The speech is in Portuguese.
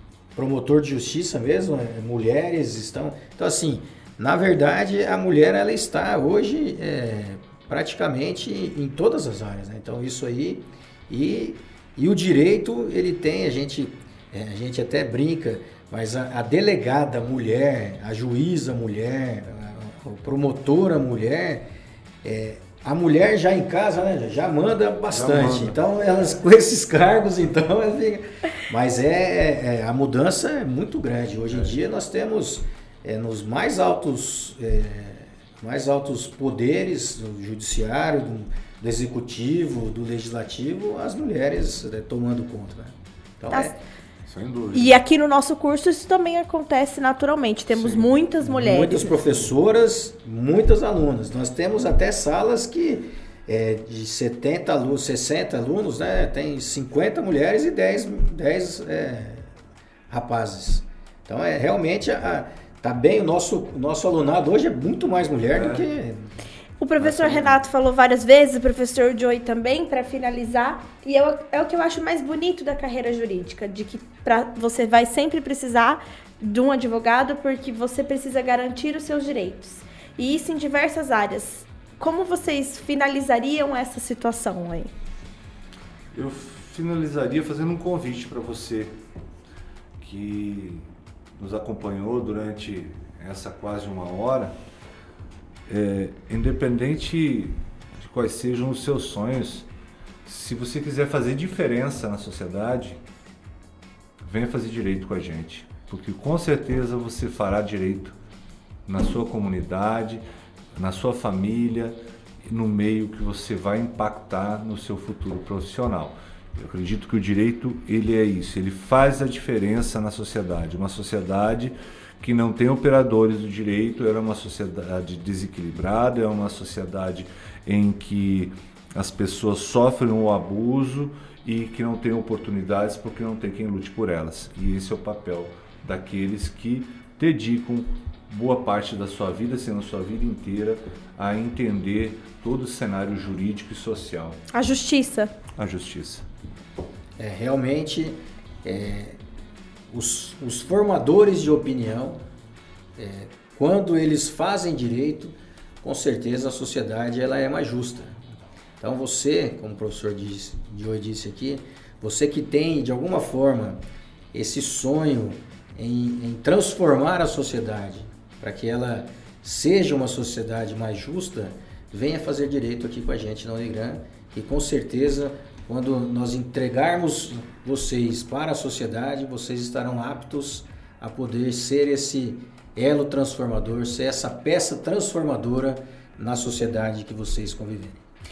promotor de justiça mesmo, eh, mulheres estão. Então assim, na verdade a mulher ela está hoje eh, praticamente em todas as áreas. né? Então isso aí e, e o direito ele tem a gente eh, a gente até brinca, mas a, a delegada mulher, a juíza mulher, a, a promotora mulher é, a mulher já em casa, né, já manda bastante. manda. Então, elas com esses cargos, então, ficam- mas é, é- a mudança é muito grande. Hoje em dia nós temos é, nos mais altos é, mais altos poderes do judiciário, do, do executivo, do legislativo, as mulheres né, tomando conta. né? Então, Tá- é, Sem dúvida. E aqui no nosso curso isso também acontece naturalmente. Temos Sim. muitas mulheres. Muitas professoras, muitas alunas. Nós temos até salas que é, de 70 alunos, 60 alunos, né, tem 50 mulheres e 10, 10 é, rapazes. Então é realmente a, tá bem o nosso o nosso alunado hoje é muito mais mulher do É. que O professor Renato falou várias vezes, o professor Joey também, para finalizar. E eu- é o que eu acho mais bonito da carreira jurídica, de que pra, você vai sempre precisar de um advogado porque você precisa garantir os seus direitos. E isso em diversas áreas. Como vocês finalizariam essa situação aí? Eu finalizaria fazendo um convite para você que nos acompanhou durante essa quase uma hora. É, independente de quais sejam os seus sonhos, se você quiser fazer diferença na sociedade, venha fazer direito com a gente, porque com certeza você fará direito na sua comunidade, na sua família, no meio que você vai impactar no seu futuro profissional. Eu acredito que o direito ele é isso, ele faz a diferença na sociedade. Uma sociedade que não tem operadores do direito é uma sociedade desequilibrada, é uma sociedade em que as pessoas sofrem o abuso e que não têm oportunidades porque não tem quem lute por elas. E esse é o papel daqueles que dedicam boa parte da sua vida, sendo a sua vida inteira, a entender todo o cenário jurídico e social. A justiça. A justiça. É, realmente, é, os, os, formadores de opinião, é, quando eles fazem direito, com certeza a sociedade ela é mais justa. Então você, como o professor de, hoje disse aqui, você que tem de alguma forma esse sonho em, em transformar a sociedade para que ela seja uma sociedade mais justa, venha fazer direito aqui com a gente na Unigran e com certeza quando nós entregarmos vocês para a sociedade, vocês estarão aptos a poder ser esse elo transformador, ser essa peça transformadora na sociedade que vocês conviverem.